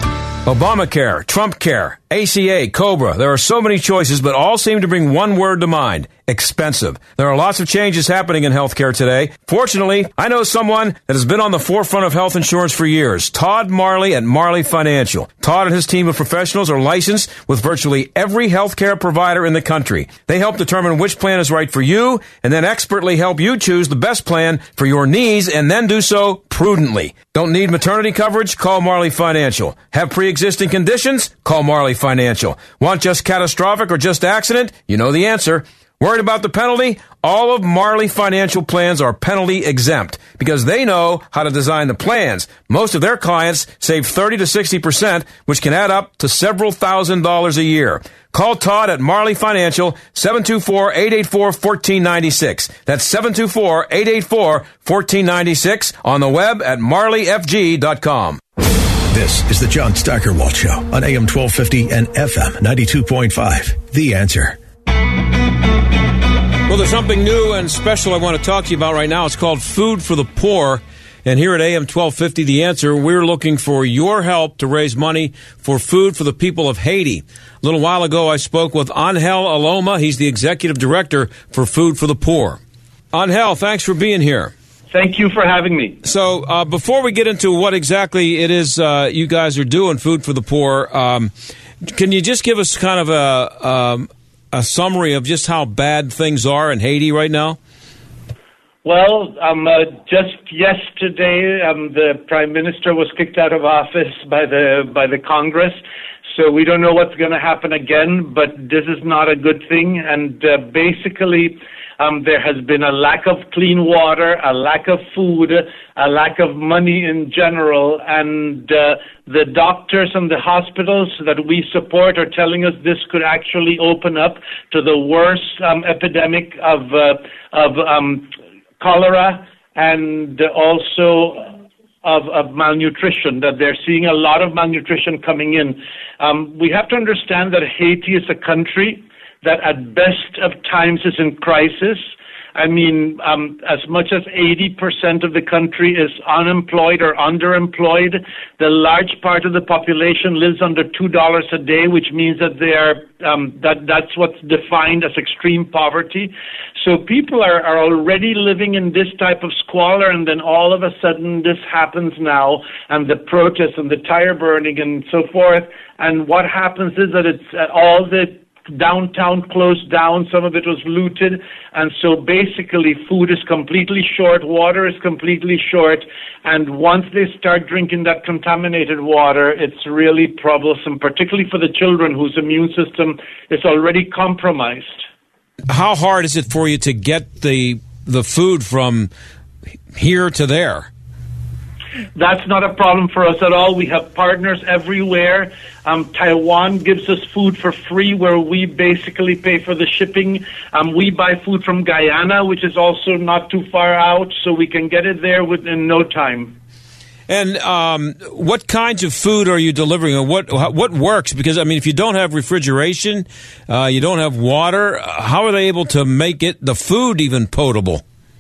Obamacare, Trump Care, ACA, Cobra. There are so many choices, but all seem to bring one word to mind expensive. There are lots of changes happening in healthcare today. Fortunately, I know someone that has been on the forefront of health insurance for years Todd Marley at Marley Financial. Todd and his team of professionals are licensed with virtually every healthcare provider in the country. They help determine which plan is right for you and then expertly help you choose the best plan for your needs and then do so prudently. Don't need maternity coverage? Call Marley Financial. Have pre-existing conditions? Call Marley Financial. Want just catastrophic or just accident? You know the answer. Worried about the penalty? All of Marley Financial plans are penalty exempt because they know how to design the plans. Most of their clients save 30 to 60%, which can add up to several thousand dollars a year. Call Todd at Marley Financial, 724-884-1496. That's 724-884-1496 on the web at marleyfg.com. This is the John Steigerwald Show on AM 1250 and FM 92.5. The answer. Well, there's something new and special I want to talk to you about right now. It's called Food for the Poor. And here at AM 1250, The Answer, we're looking for your help to raise money for food for the people of Haiti. A little while ago, I spoke with Angel Aloma. He's the executive director for Food for the Poor. Angel, thanks for being here. Thank you for having me. So, uh, before we get into what exactly it is uh, you guys are doing, Food for the Poor, um, can you just give us kind of a, um, a summary of just how bad things are in Haiti right now? Well, um, uh, just yesterday, um, the prime minister was kicked out of office by the by the Congress. So we don't know what's going to happen again, but this is not a good thing. And uh, basically, um, there has been a lack of clean water, a lack of food, a lack of money in general, and uh, the doctors and the hospitals that we support are telling us this could actually open up to the worst um, epidemic of uh, of um, cholera and also of, of, malnutrition, that they're seeing a lot of malnutrition coming in. Um, we have to understand that Haiti is a country that at best of times is in crisis. I mean, um, as much as 80% of the country is unemployed or underemployed. The large part of the population lives under $2 a day, which means that they are, um, that, that's what's defined as extreme poverty. So people are, are already living in this type of squalor, and then all of a sudden this happens now, and the protests and the tire burning and so forth. And what happens is that it's uh, all the downtown closed down, some of it was looted, and so basically food is completely short, water is completely short, and once they start drinking that contaminated water, it's really troublesome, particularly for the children whose immune system is already compromised. How hard is it for you to get the the food from here to there? That's not a problem for us at all. We have partners everywhere. Um, Taiwan gives us food for free where we basically pay for the shipping. Um, we buy food from Guyana, which is also not too far out, so we can get it there within no time. And um, what kinds of food are you delivering, what what works? Because I mean, if you don't have refrigeration, uh, you don't have water. How are they able to make it the food even potable?